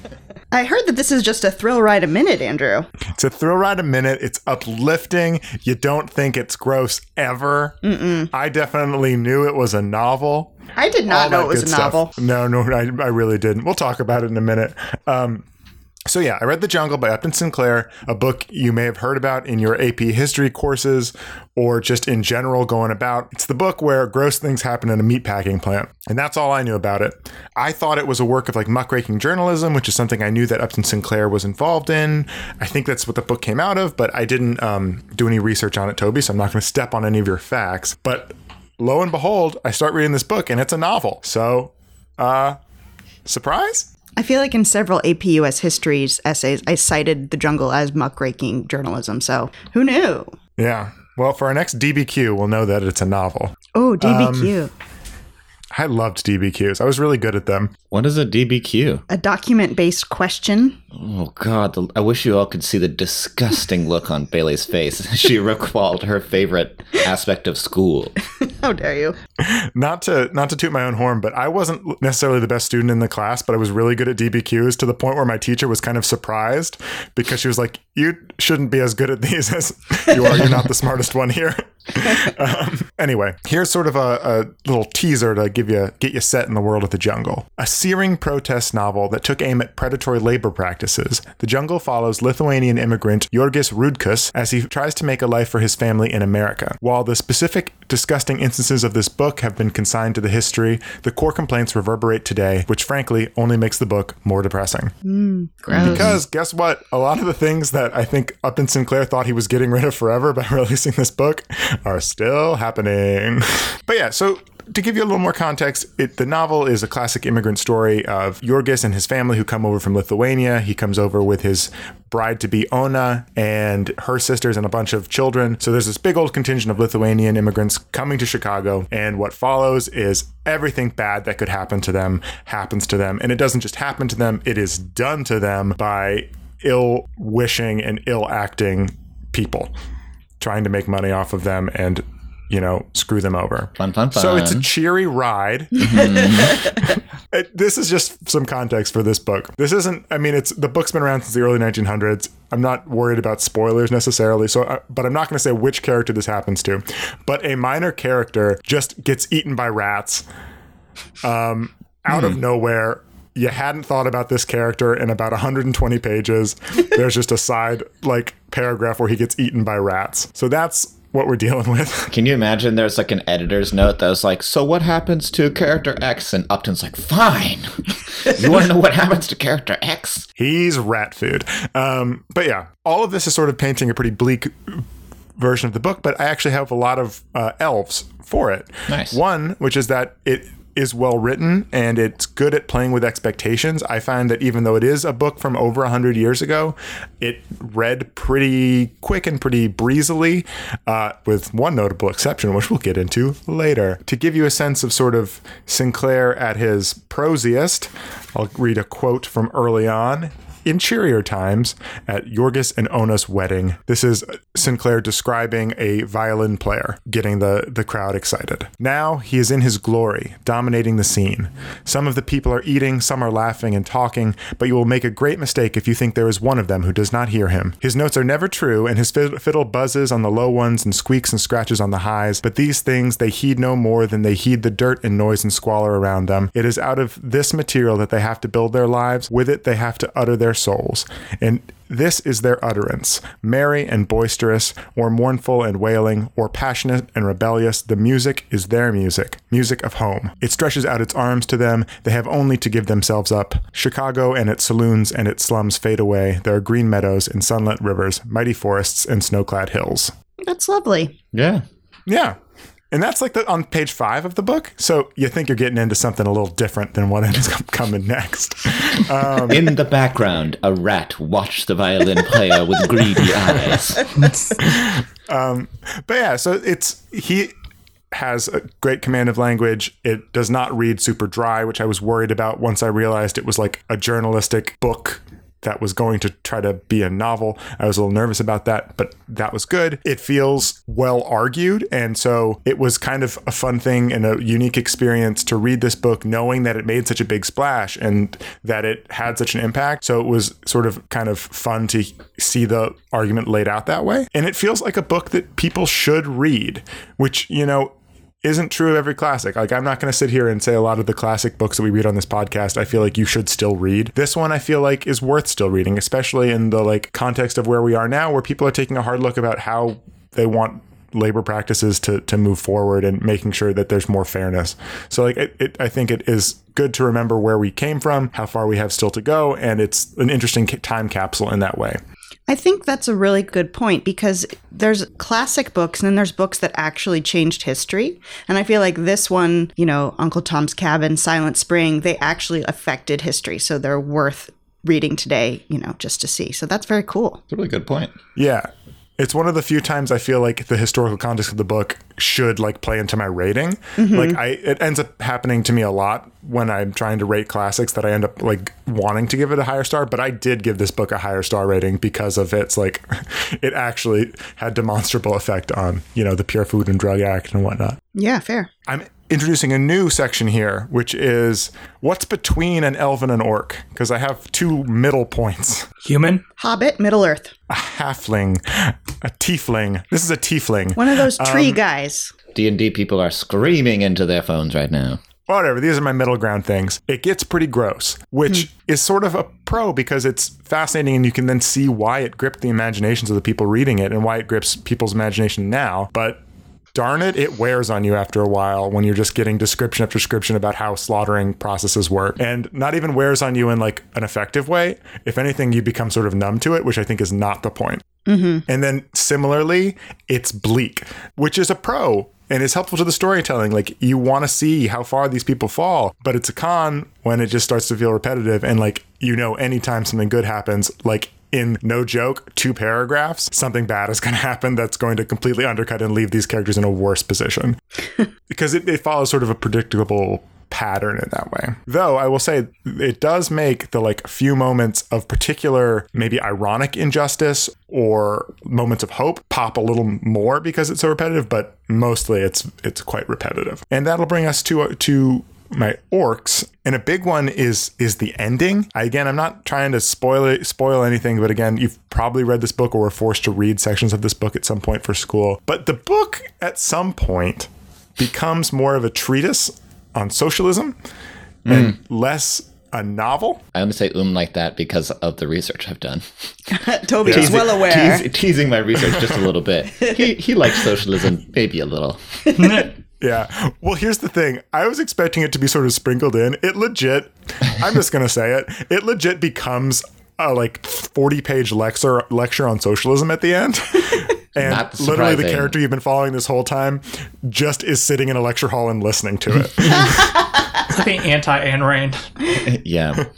I heard that this is just a thrill ride a minute, Andrew. It's a thrill ride a minute. It's uplifting. You don't think it's gross ever. I definitely knew it was a novel. I did All not know that it was a good stuff. novel. No, no, I, I really didn't. We'll talk about it in a minute. Um, so yeah, I read The Jungle by Upton Sinclair, a book you may have heard about in your AP history courses or just in general going about. It's the book where gross things happen in a meatpacking plant, and that's all I knew about it. I thought it was a work of like muckraking journalism, which is something I knew that Upton Sinclair was involved in. I think that's what the book came out of, but I didn't um, do any research on it, Toby, so I'm not going to step on any of your facts. But lo and behold, I start reading this book, and it's a novel. So, uh, surprise? I feel like in several AP US histories essays, I cited the jungle as muckraking journalism. So who knew? Yeah. Well, for our next DBQ, we'll know that it's a novel. Oh, DBQ, Um, I loved DBQs. I was really good at them. What is a DBQ? a document based question. Oh God! The, I wish you all could see the disgusting look on Bailey's face. as she recalled her favorite aspect of school. How dare you? Not to not to toot my own horn, but I wasn't necessarily the best student in the class, but I was really good at DBQs to the point where my teacher was kind of surprised because she was like, "You shouldn't be as good at these as you are. You're not the smartest one here." um, anyway, here's sort of a, a little teaser to give you get you set in the world of the jungle. A searing protest novel that took aim at predatory labor practices. The jungle follows Lithuanian immigrant Jorgis Rudkus as he tries to make a life for his family in America. While the specific disgusting instances of this book have been consigned to the history, the core complaints reverberate today, which frankly only makes the book more depressing. Gross. Because guess what? A lot of the things that I think Upton Sinclair thought he was getting rid of forever by releasing this book are still happening. But yeah, so. To give you a little more context, it, the novel is a classic immigrant story of Jorgis and his family who come over from Lithuania. He comes over with his bride to be Ona and her sisters and a bunch of children. So there's this big old contingent of Lithuanian immigrants coming to Chicago. And what follows is everything bad that could happen to them happens to them. And it doesn't just happen to them, it is done to them by ill wishing and ill acting people trying to make money off of them and, you know, screw them over. Fun, fun, fun. So it's a cheery ride. It- this is just some context for this book. This isn't. I mean, it's the book's been around since the early 1900s. I'm not worried about spoilers necessarily. So, I, but I'm not going to say which character this happens to. But a minor character just gets eaten by rats, um, out of nowhere. You hadn't thought about this character in about 120 pages. There's just a side like paragraph where he gets eaten by rats. So that's what we're dealing with. Can you imagine? There's like an editor's note that was like, "So what happens to character X?" And Upton's like, "Fine. you want to know what happens to character X?" He's rat food. Um, but yeah, all of this is sort of painting a pretty bleak version of the book, but I actually have a lot of uh, elves for it. Nice. One, which is that it is well written and it's good at playing with expectations. I find that even though it is a book from over 100 years ago, it read pretty quick and pretty breezily, uh, with one notable exception, which we'll get into later. To give you a sense of sort of Sinclair at his prosiest, I'll read a quote from early on in cheerier times at Jorgis and Ona's wedding. This is Sinclair describing a violin player, getting the, the crowd excited. Now he is in his glory, dominating the scene. Some of the people are eating, some are laughing and talking, but you will make a great mistake if you think there is one of them who does not hear him. His notes are never true, and his fid- fiddle buzzes on the low ones and squeaks and scratches on the highs, but these things they heed no more than they heed the dirt and noise and squalor around them. It is out of this material that they have to build their lives, with it they have to utter their souls. And this is their utterance merry and boisterous, or mournful and wailing, or passionate and rebellious. The music is their music, music of home. It stretches out its arms to them. They have only to give themselves up. Chicago and its saloons and its slums fade away. There are green meadows and sunlit rivers, mighty forests and snow-clad hills. That's lovely. Yeah. Yeah. And that's like the, on page five of the book. So you think you're getting into something a little different than what is coming next. In the background, a rat watched the violin player with greedy eyes. But yeah, so it's he has a great command of language. It does not read super dry, which I was worried about once I realized it was like a journalistic book that was going to try to be a novel. I was a little nervous about that, but that was good. It feels well argued, and so it was kind of a fun thing and a unique experience to read this book knowing that it made such a big splash and that it had such an impact. So it was sort of kind of fun to see the argument laid out that way. And it feels like a book that people should read, which, you know, isn't true of every classic. Like I'm not going to sit here and say a lot of the classic books that we read on this podcast I feel like you should still read. This one I feel like is worth still reading, especially in the like context of where we are now where people are taking a hard look about how they want labor practices to to move forward and making sure that there's more fairness. So like it, it, I think it is good to remember where we came from, how far we have still to go, and it's an interesting ca- time capsule in that way. I think that's a really good point because there's classic books and then there's books that actually changed history. And I feel like this one, you know, Uncle Tom's Cabin, Silent Spring, they actually affected history. So they're worth reading today, you know, just to see. So that's very cool. It's a really good point. Yeah. It's one of the few times I feel like the historical context of the book should like play into my rating. Like I it ends up happening to me a lot when I'm trying to rate classics that I end up like wanting to give it a higher star, but I did give this book a higher star rating because of its like it actually had demonstrable effect on, you know, the Pure Food and Drug Act and whatnot. Yeah, fair. I'm introducing a new section here, which is what's between an elf and an orc, because I have two middle points. Human? Hobbit, Middle Earth. A halfling, a tiefling. This is a tiefling. One of those tree guys. D&D people are screaming into their phones right now. Whatever, these are my middle ground things. It gets pretty gross, which is sort of a pro because it's fascinating and you can then see why it gripped the imaginations of the people reading it and why it grips people's imagination now. But darn it, it wears on you after a while when you're just getting description after description about how slaughtering processes work. And not even wears on you in like an effective way. If anything, you become sort of numb to it, which I think is not the point. And then similarly, it's bleak, which is a pro and is helpful to the storytelling. Like you want to see how far these people fall, but it's a con when it just starts to feel repetitive and like you know anytime something good happens, like in no joke, two paragraphs, something bad is going to happen that's going to completely undercut and leave these characters in a worse position because it, it follows sort of a predictable pattern in that way. Though I will say it does make the like few moments of particular maybe ironic injustice or moments of hope pop a little more because it's so repetitive, but mostly it's it's quite repetitive. And that'll bring us to to my orcs and a big one is is the ending again i'm not trying to spoil it, spoil anything but again you've probably read this book or were forced to read sections of this book at some point for school but the book at some point becomes more of a treatise on socialism and Hmm. less a novel I only say um like that because of the research I've done. Toby is well aware. Tease, teasing my research just a little bit. He, he likes socialism, maybe a little. Yeah. Well, here's the thing. I was expecting it to be sort of sprinkled in. It legit, I'm just going to say it, it legit becomes a like 40 page lecture, lecture on socialism at the end. And Not literally the surprising. character you've been following this whole time just is sitting in a lecture hall and listening to it. It's like an anti Ayn Rand. Yeah.